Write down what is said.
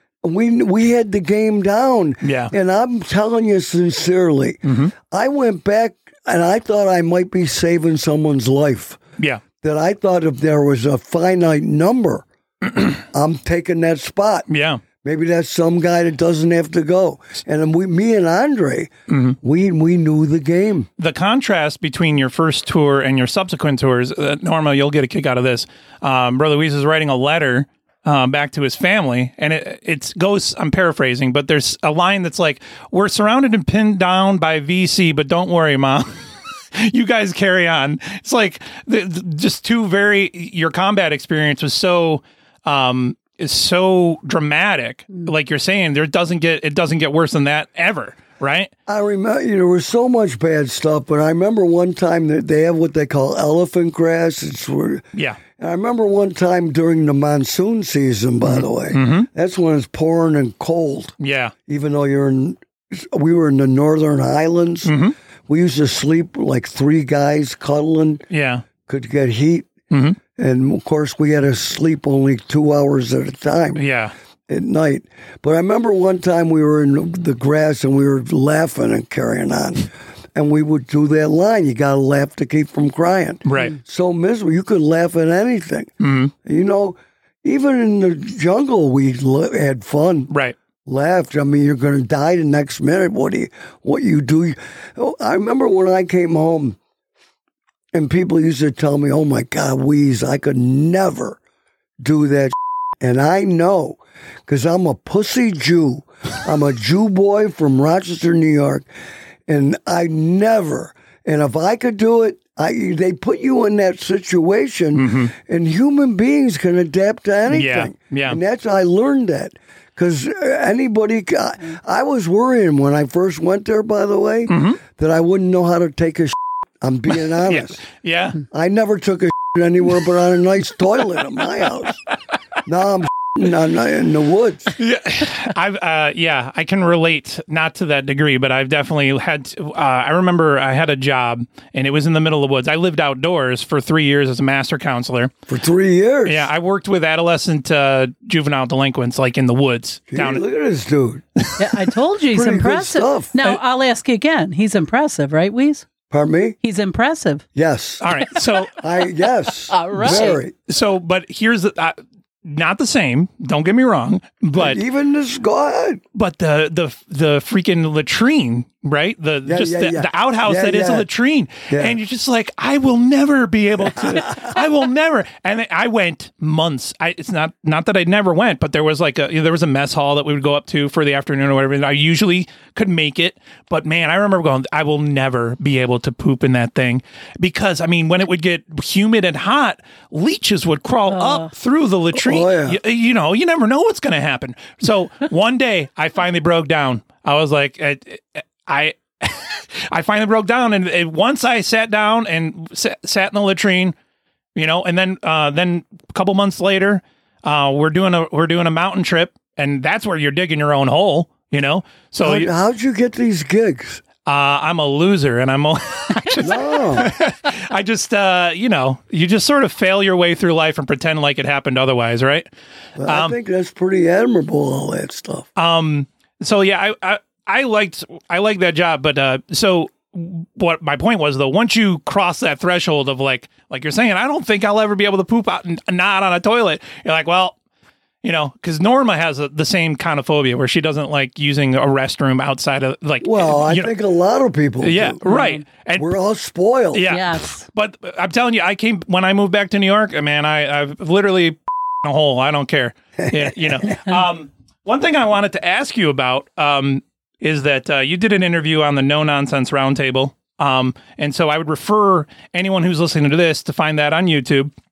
we we had the game down. Yeah. Mm-hmm. And I'm telling you sincerely, I went back and I thought I might be saving someone's life Yeah. that I thought if there was a finite number, I'm taking that spot. Yeah. Maybe that's some guy that doesn't have to go. And then we, me and Andre, Mm-hmm. we we knew the game. the contrast between your first tour and your subsequent tours, uh, Norma, you'll get a kick out of this. Um, Brother Luis is writing a letter um, back to his family, and it it's goes. I'm paraphrasing, but there's a line that's like, "We're surrounded and pinned down by VC, but don't worry, mom." you guys carry on. It's like the, the- just two very your combat experience was so um is so dramatic. Like you're saying, there doesn't get it doesn't get worse than that ever, right? I remember you know, there was so much bad stuff, but I remember one time that they have what they call elephant grass. It's where Yeah. And I remember one time during the monsoon season. By the way, that's when it's pouring and cold. Mm-hmm. Yeah. Even though you're in, we were in the Northern Highlands. We used to sleep like three guys cuddling. Yeah. Could get heat, Mhm. and of course we had to sleep only two hours at a time Yeah. at night. But I remember one time we were in the grass and we were laughing and carrying on. And we would do that line. You got to laugh to keep from crying. Right. Mm-hmm. So miserable. You could laugh at anything. You know, even in the jungle, we l- had fun. Right. Laughed. I mean, you're going to die the next minute. What do you, what you do? Oh, I remember when I came home and people used to tell me, oh my God, Wheeze, I could never do that. And I know because I'm a pussy Jew. I'm a Jew boy from Rochester, New York. And I never, and if I could do it, I, they put you in that situation, Mm-hmm. and human beings can adapt to anything. yeah. And that's, I learned that. Because anybody, ca- I, was worrying when I first went there, by the way, that I wouldn't know how to take a I'm being honest. Mm-hmm. Yeah. I never took a anywhere but on a nice toilet at my house. Now I'm on, in the woods. I've uh, yeah, I can relate not to that degree, but I've definitely had. to- uh, I remember I had a job, and it was in the middle of the woods. I lived outdoors for three years as a master counselor. For three years, yeah, I worked with adolescent uh, juvenile delinquents, like in the woods down. Look at this dude. Yeah, I told you he's Pretty good impressive. stuff. Now I'll ask you again. He's impressive, right, Weez? Pardon me? He's impressive. Yes. All right, so I yes. All right. Very. So, but here's the. Uh, not the same. Don't get me wrong, but even this guy. But the the the freaking latrine, right? The Yeah, just yeah, the, yeah. the outhouse Yeah, that is a yeah. latrine, Yeah. and you're just like, I will never be able to. I will never. And I went months. I, it's not not that I never went, but there was like a you know, there was a mess hall that we would go up to for the afternoon or whatever. And I usually could make it, but man, I remember going, I will never be able to poop in that thing because I mean, when it would get humid and hot, leeches would crawl up through the latrine. you, you know, you never know what's going to happen. So one day, I finally broke down. I was like, I. I I finally broke down, and it, once I sat down and sat, sat in the latrine, you know, and then uh, then a couple months later, uh, we're doing a we're doing a mountain trip, and that's where you're digging your own hole, you know. So How, you- how'd you get these gigs? uh, I'm a loser, and I'm. a- No. I just, uh, you know, you just sort of fail your way through life and pretend like it happened otherwise, right? I think that's pretty admirable, all that stuff. Um. So yeah, I I, I liked I liked that job, but uh, so what my point was though, once you cross that threshold of like like you're saying, I don't think I'll ever be able to poop out and not on a toilet. You're like, well. You know, because Norma has a, the same kind of phobia where she doesn't like using a restroom outside of like. Well, I you know- think a lot of people. yeah, do. right. And we're all spoiled. Yeah. Yes. But uh, I'm telling you, I came when I moved back to New York. uh, Man, I I've literally in a hole. I don't care. Yeah, you know. um, one thing I wanted to ask you about um, is that uh, you did an interview on the No Nonsense Roundtable, um, and so I would refer anyone who's listening to this to find that on YouTube.